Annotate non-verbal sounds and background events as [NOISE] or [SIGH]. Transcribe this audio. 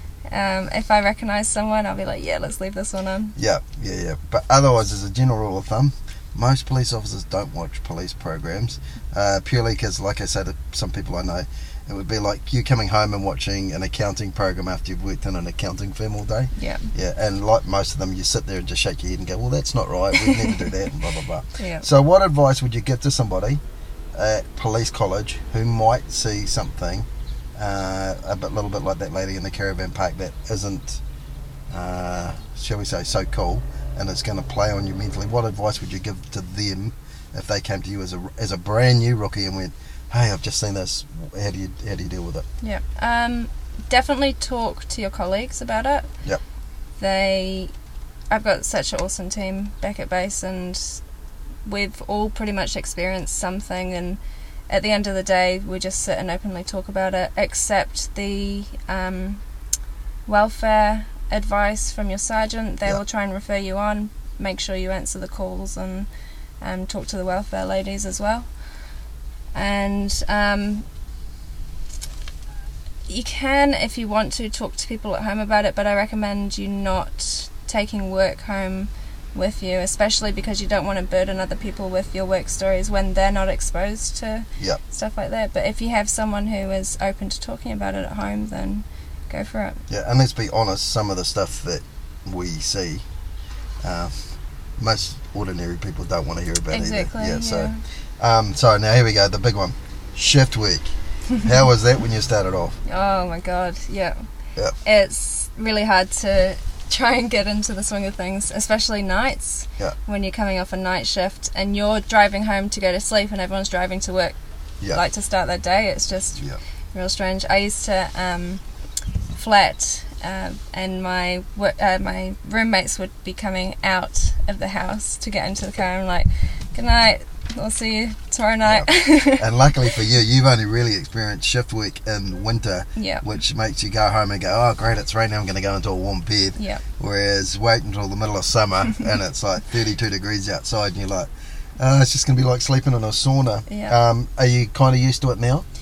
um, if I recognise someone, I'll be like, yeah, let's leave this one on. yeah, yeah, yeah. But otherwise, as a general rule of thumb, most police officers don't watch police programs uh, purely because, like I say to some people I know, it would be like you coming home and watching an accounting program after you've worked in an accounting firm all day. Yeah. Yeah, and like most of them, you sit there and just shake your head and go, well, that's not right. We'd never do that, and blah, blah, blah. Yeah. So, what advice would you give to somebody at police college who might see something uh, a bit, little bit like that lady in the caravan park that isn't, uh, shall we say, so cool and it's going to play on you mentally? What advice would you give to them if they came to you as a, as a brand new rookie and went, hey, I've just seen this, how do you, how do you deal with it? Yeah. Um, definitely talk to your colleagues about it. Yep. They, I've got such an awesome team back at base, and we've all pretty much experienced something. And at the end of the day, we just sit and openly talk about it. Accept the um, welfare advice from your sergeant. They Yeah. will try and refer you on. Make sure you answer the calls and um, talk to the welfare ladies as well. And um, you can, if you want to, talk to people at home about it, but I recommend you not taking work home with you, especially because you don't want to burden other people with your work stories when they're not exposed to Yep. stuff like that. But if you have someone who is open to talking about it at home, then go for it. Yeah, and let's be honest, some of the stuff that we see, uh, most ordinary people don't want to hear about exactly. either. Yeah, Yeah, so um, so now here we go, the big one. Shift week. How was that when you started off? Oh my god, yeah. Yep. It's really hard to try and get into the swing of things, especially nights Yeah. when you're coming off a night shift and you're driving home to go to sleep and everyone's driving to work Yeah. like to start that day. It's just Yeah. real strange. I used to um, flat, uh, and my wo- uh, my roommates would be coming out of the house to get into the car. I'm like, good night. I'll see you tomorrow night. Yeah. And luckily for you, you've only really experienced shift work in winter, [LAUGHS] yeah. which makes you go home and go, oh, great, it's raining, I'm going to go into a warm bed. Whereas wait until the middle of summer and it's like 32 degrees outside and you're like, oh, it's just going to be like sleeping in a sauna. Yeah. Um, are you kind of used to it now?